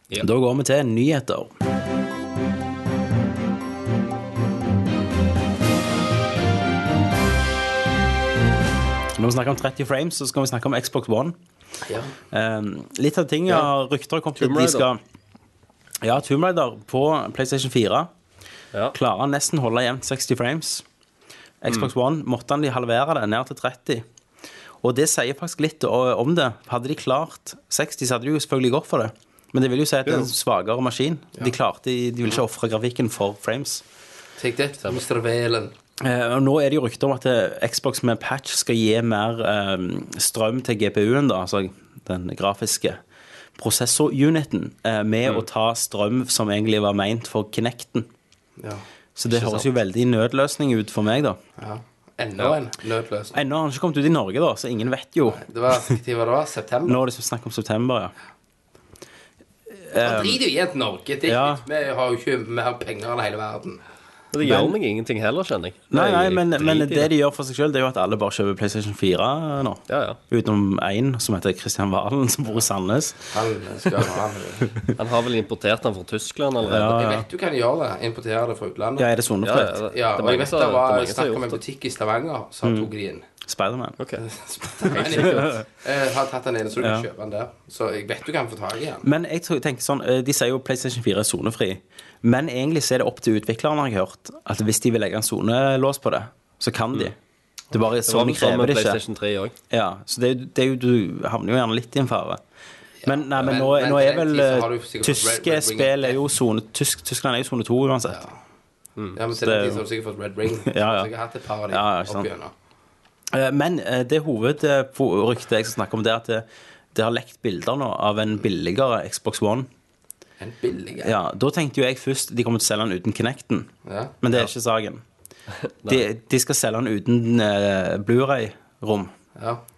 vi. Da går vi til nyheter. Når vi snakker om 30 frames, så skal vi snakke om Xbox One. Ja. Eh, litt av ting ja. rykter har kommet til Tomb at de Raider. skal Ja, Tomb Raider på PlayStation 4 Ja. klarer nesten holde jevnt 60 frames. Xbox One måtte han de halvere det ned til 30. Og det sier faktisk litt o- om det. Hadde de klart 60, så hadde de jo selvfølgelig gått for det. Men det vil jo si at det er en svakere maskin. De klarte, de ville ikke ofre grafikken for frames. Take that, Mr. Valen. Eh, og nå er det jo rykter om at eh, Xbox med patch skal gi mer eh, strøm til GPU-en, da, altså den grafiske prosessoruniten, eh, med å ta strøm som egentlig var meint for Kinecten. Ja. Så det høres jo veldig nødløsning ut for meg, da. ja. Enda en nødløsning. Ennå har den ikke kommet ut i Norge, da, så ingen vet jo. Det var hva tid var det var? September? Nå er det så snakk om september, ja. Han driter jo i et Norge. Det eh, er Ja. ikke, vi har jo ikke mer penger enn hele verden. Men det gjør meg ingenting heller, kjenner jeg. Eh, Nei, nei, jeg men, driter men i det de gjør for seg sjøl, er jo at alle bare kjøper PlayStation 4 nå. Ja, ja. Utenom én, som heter Kristian Valen, som bor i Sandnes. Han skal ha han. Han har vel importert den fra Tyskland allerede. Jeg vet du kan gjøre det. Importere det fra utlandet. Ja, er det sonefritt? det- Ja, og jeg det er mange vet som- det det er var mange som har snakk om en gjort det. butikk i Stavanger Mm. som tok de inn. Spiderman. Ok. Jeg har tatt den ene, så du kan Ja. kjøpe den der. Så jeg vet du kan få tak i den. Men jeg tror- tenker sånn, eh, de sier jo PlayStation 4 er sonefri. Men egentlig så er det opp til utvikleren, har jeg hørt. At hvis de vil legge en sonelås på det, så kan de. Det er bare Mm. Det var sånn vel sånn krever med det ikke. PlayStation 3 òg. Ja, så det, er jo- det er jo, du havner jo gjerne litt i en fare. Men, nei, men, men- nå, men nå til er vel den tid så har du eh, jo sikkert Red- Tyske Red Wing spill er Death. jo sone tysk, Tyskland er jo sone to uansett. Ja, men til Mm. det er den tid jo- så har du sikkert fått Red Ring. Ja, ja. Så jeg har hatt et par av de Ja, ja, ikke sant. opp gjennom. Eh, Men eh, det hovedryktet jeg skal snakke om, det er at det, det har lekt bilder nå av en billigere Xbox One. En billig en. Ja, Da tenkte jo jeg først de kommer til å selge den uten Kinecten. Ja. Men det er ikke saken. De, de skal selge den uten eh, Blu-ray-rom. Ja.